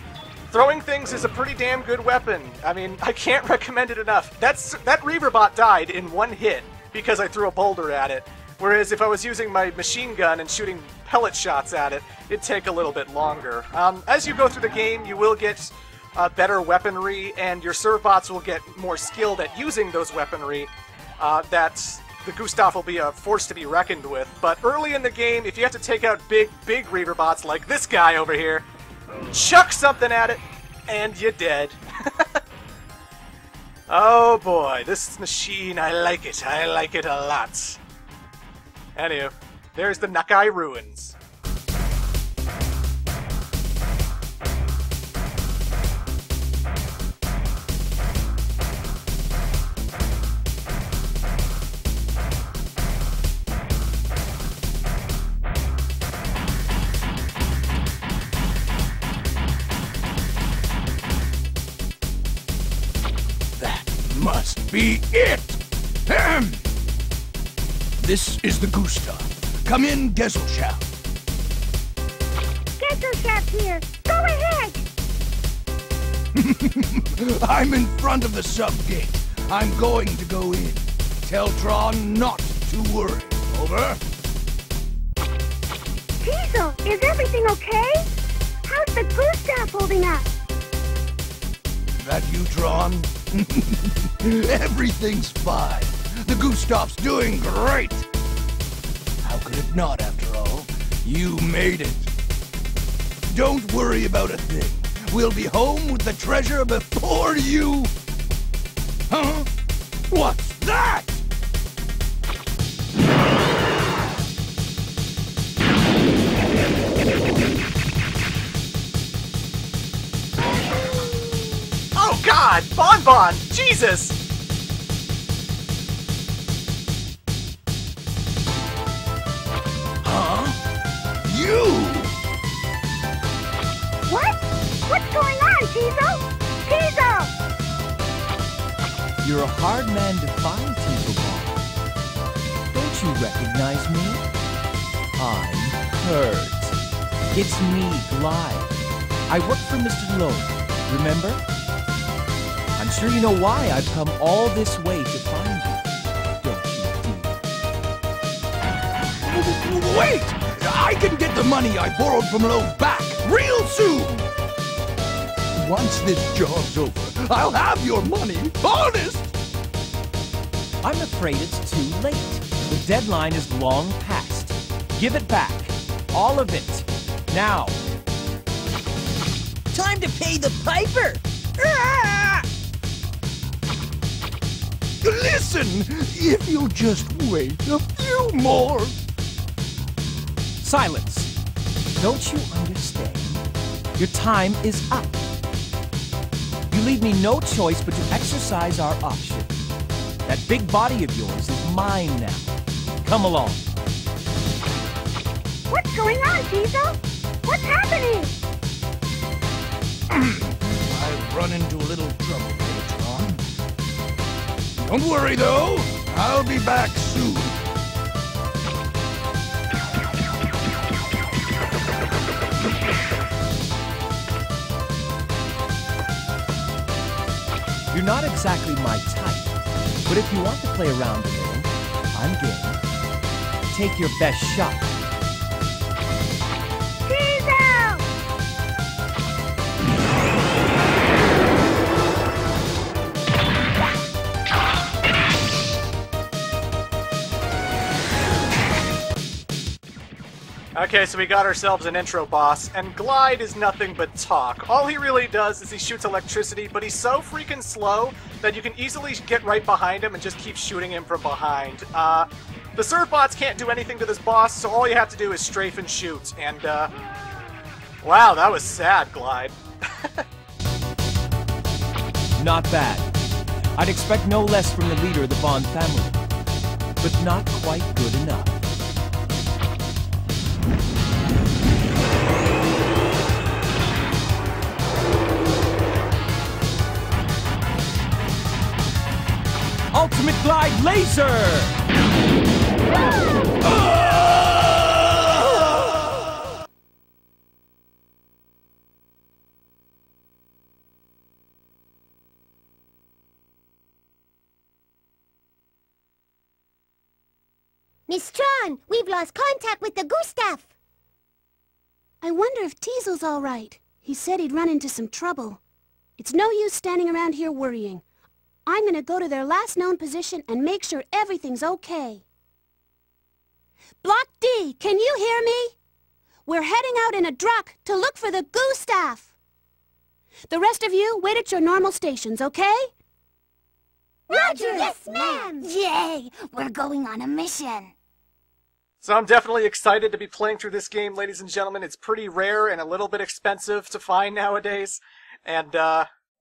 Throwing things is a pretty damn good weapon. I mean, I can't recommend it enough. That's that Reaverbot died in one hit because I threw a boulder at it. Whereas if I was using my machine gun and shooting pellet shots at it, it'd take a little bit longer. Um, as you go through the game, you will get uh, better weaponry, and your servbots will get more skilled at using those weaponry. Uh, that the Gustav will be a force to be reckoned with. But early in the game, if you have to take out big, big Reaver bots like this guy over here, chuck something at it, and you're dead. oh boy, this machine, I like it. I like it a lot. Anyway, there's the Nakkai Ruins. Be it! Ahem. This is the Gustav. Come in, Gesellschaft. Gesellschaft here. Go ahead. I'm in front of the sub gate. I'm going to go in. Tell Tron not to worry. Over. Teisel, is everything okay? How's the Gustav holding up? That you, Tron? Everything's fine. The Gustav's doing great. How could it not, after all? You made it. Don't worry about a thing. We'll be home with the treasure before you... Huh? What's that? God! Bon Bon! Jesus! Huh? You! What? What's going on, Teisel? Teisel! You're a hard man to find, Tinkerbell. Don't you recognize me? I'm Kurt. It's me, Glide. I work for Mr. Lowe, remember? Sure you know why I've come all this way to find you. Don't you, dear? Wait! I can get the money I borrowed from Lowe back real soon! Once this job's over, I'll have your money, honest! I'm afraid it's too late. The deadline is long past. Give it back. All of it. Now. Time to pay the piper! Ah! Listen! If you'll just wait a few more... Silence. Don't you understand? Your time is up. You leave me no choice but to exercise our option. That big body of yours is mine now. Come along. What's going on, Teisel? What's happening? I've run into a little trouble later on. Don't worry, though. I'll be back soon. You're not exactly my type, but if you want to play around a little, I'm game. Take your best shot. Okay, so we got ourselves an intro boss, and Glide is nothing but talk. All he really does is he shoots electricity, but he's so freaking slow that you can easily get right behind him and just keep shooting him from behind. Uh, the Servbots can't do anything to this boss, so all you have to do is strafe and shoot, and, uh... Wow, that was sad, Glide. Not bad. I'd expect no less from the leader of the Bonne family. But not quite good enough. Ultimate Glide Laser! Miss Tron, we've lost contact with the Gustav. I wonder if Teisel's all right. He said he'd run into some trouble. It's no use standing around here worrying. I'm gonna go to their last known position and make sure everything's okay. Block D, can you hear me? We're heading out in a druck to look for the Gustav. The rest of you, wait at your normal stations, okay? Roger, yes, ma'am. Yay, we're going on a mission. So I'm definitely excited to be playing through this game, ladies and gentlemen. It's pretty rare and a little bit expensive to find nowadays. And, uh,